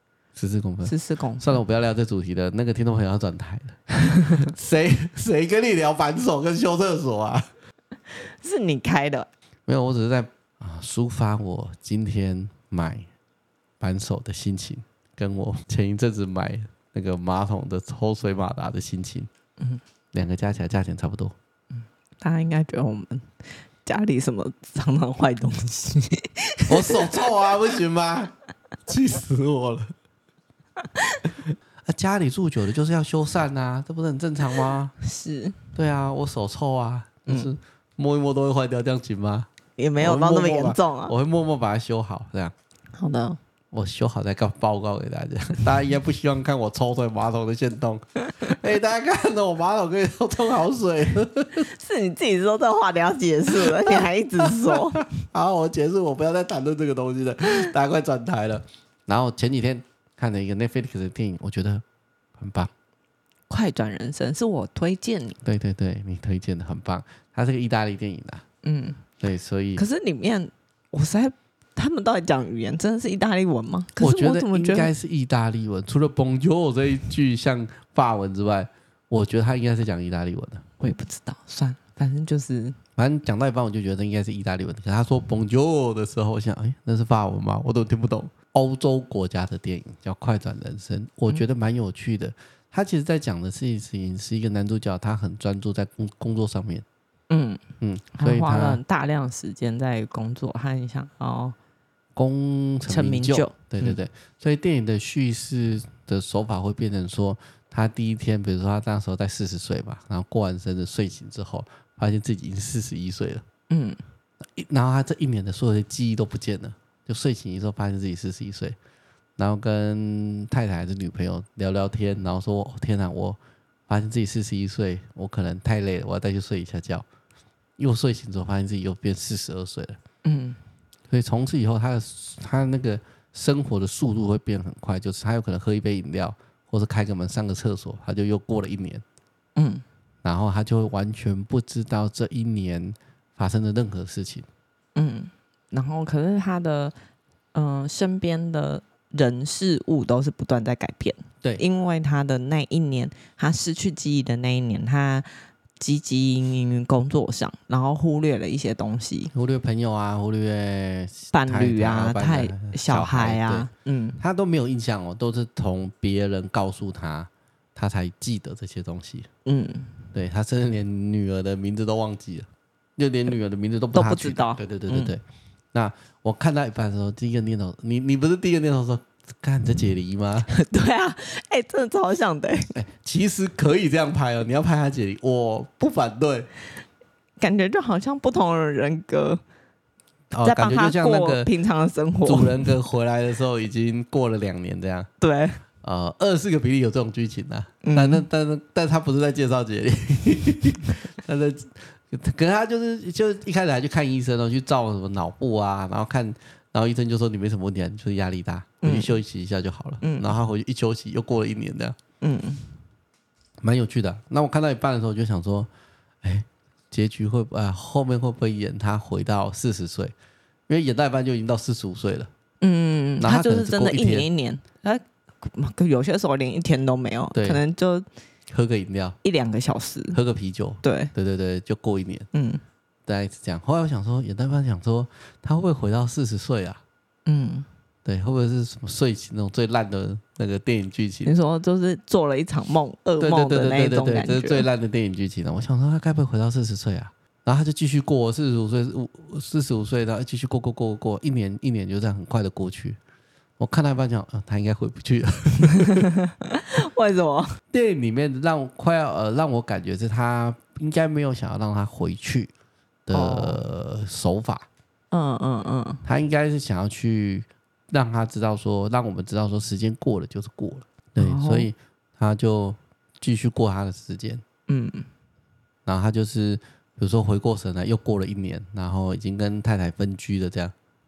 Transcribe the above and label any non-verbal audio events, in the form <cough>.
十四公分，十四公分，算了，我不要聊这主题了。那个听众朋友要转台了， <laughs> 谁谁跟你聊反手跟修厕所啊？是你开的，没有，我只是在啊抒发我今天买扳手的心情，跟我前一阵子买那个马桶的抽水马达的心情。嗯，两个加起来价钱差不多。大家应该觉得我们家里什么常常坏东 <laughs> 西，我手臭啊，不行吗？ <laughs> 气死我了！ <laughs> 啊，家里住久了就是要修缮啊，这不是很正常吗？是对啊，我手臭啊，就是摸一摸都会坏掉，这样行吗？也没有我到那么默默吧严重啊。我会默默把它修好，这样好的，我修好再告报告给大家。 <laughs> 大家应该不希望看我抽水马桶的线动。哎、大家看到我马桶可以都冲好水。是你自己说这话你要结束了，你还一直说，好，我结束，我不要再谈论这个东西了，大家快转台了。然后前几天看了一个 Netflix 的电影，我觉得很棒。快转人生是我推荐你，对对对，你推荐的很棒，它是个意大利电影啊。嗯。对，所以可是里面，我实在他们到底讲语言真的是意大利文吗？可我是觉我得怎么应觉得该是意大利文，除了 Bonjour 这一句像法文之外，我觉得他应该是讲意大利文的。我也不知道，算了，反正就是反正讲到一半，我就觉得应该是意大利文。可他说 Bonjour 的时候，我想，哎，那是法文吗？我都听不嗯懂。欧洲国家的电影叫《快转人生》，我觉得蛮有趣的。他其实在讲的事情是一个男主角，他很专注在工工作上面，嗯，嗯，他所以花了他很大量时间在工作和想要功成成名名就，就，对对对，所以电影的叙事的手法会变成说，他第一天，比如说他那时候在四十岁吧，然后过完生日睡醒之后，发现自己已经四十一岁了，嗯，一然后他这一年的所有的记忆都不见了，就睡醒之后发现自己四十一岁，然后跟太太还是女朋友聊聊天，然后说、哦天哪，我发现自己四十一岁，我可能太累了，我要再去睡一下觉。又睡醒之后，发现自己又变四十二岁了。嗯所以从此以后，他的他那个生活的速度会变很快，就是他有可能喝一杯饮料，或是开个门上个厕所，他就又过了一年，嗯，然后他就会完全不知道这一年发生的任何事情。嗯，然后可是他的嗯、呃身边的人事物都是不断在改变，对因为他的那一年，他失去记忆的那一年，他汲汲营营于工作上，然后忽略了一些东西，忽略朋友啊，忽略伴太侣啊，太太小小孩孩啊，嗯他都没有印象哦，都是从别人告诉他，他才记得这些东西。嗯， <laughs> 对他甚至连女儿的名字都忘记了，就连女儿的名字都不都他不取知的道嗯对对对对对。那我看到一半的时候，第一个念头，你你不是第一个念头说，看你在解离吗？ <laughs> 哎对啊，哎、真的超像的、其实可以这样拍哦，你要拍他解离，我不反对。感觉就好像不同的人格、哦，在感帮他觉就像那过个平常的生主活，人格回来的时候，已经过了两年这样。对，呃，二十个比例有这种剧情啊，嗯但但但但他不是在介绍 <laughs> 解离，他在，可是他就是就一开始还去看医生哦，去照什么脑部啊，然后看，然后医生就说你没什么问题、啊，你就是压力大，回去嗯休息一下就好了。嗯然后他回去一休息，又过了一年这样，嗯，蛮有趣的啊、那我看到一半的时候，我就想说，哎，结局会不呃后面会不会演他回到四十岁？因为演到一半就已经到四十五岁了。嗯，那他他就可能是只真过的一一天年一年，他有些时候连一天都没有，对可能就喝个饮料，一两个小时。喝个啤酒，对，对对对，就过一年，嗯大概是这样。后来我想说，演到一半想说，他会不会回到四十岁啊？嗯，对，会不会是什么睡醒那种最烂的那个电影剧情？你说就是做了一场梦，噩对梦对的对那一对对对种对，感这是最觉。烂的电影剧情了。我想说他该不会回到四十岁啊？然后他就继续过四十五岁，五四十五岁，然后继续过过过过，一年一年就这样很快的过去。我看到一半讲，呃，他应该回不去了。为什么？电影里面让快要呃让我感觉是他应该没有想要让他回去的手法，嗯嗯嗯，他应该是想要去让他知道说，让我们知道说时间过了就是过了，对，哦所以他就继续过他的时间。嗯然后他就是比如说回过神来，又过了一年，然后已经跟太太分居了，这样、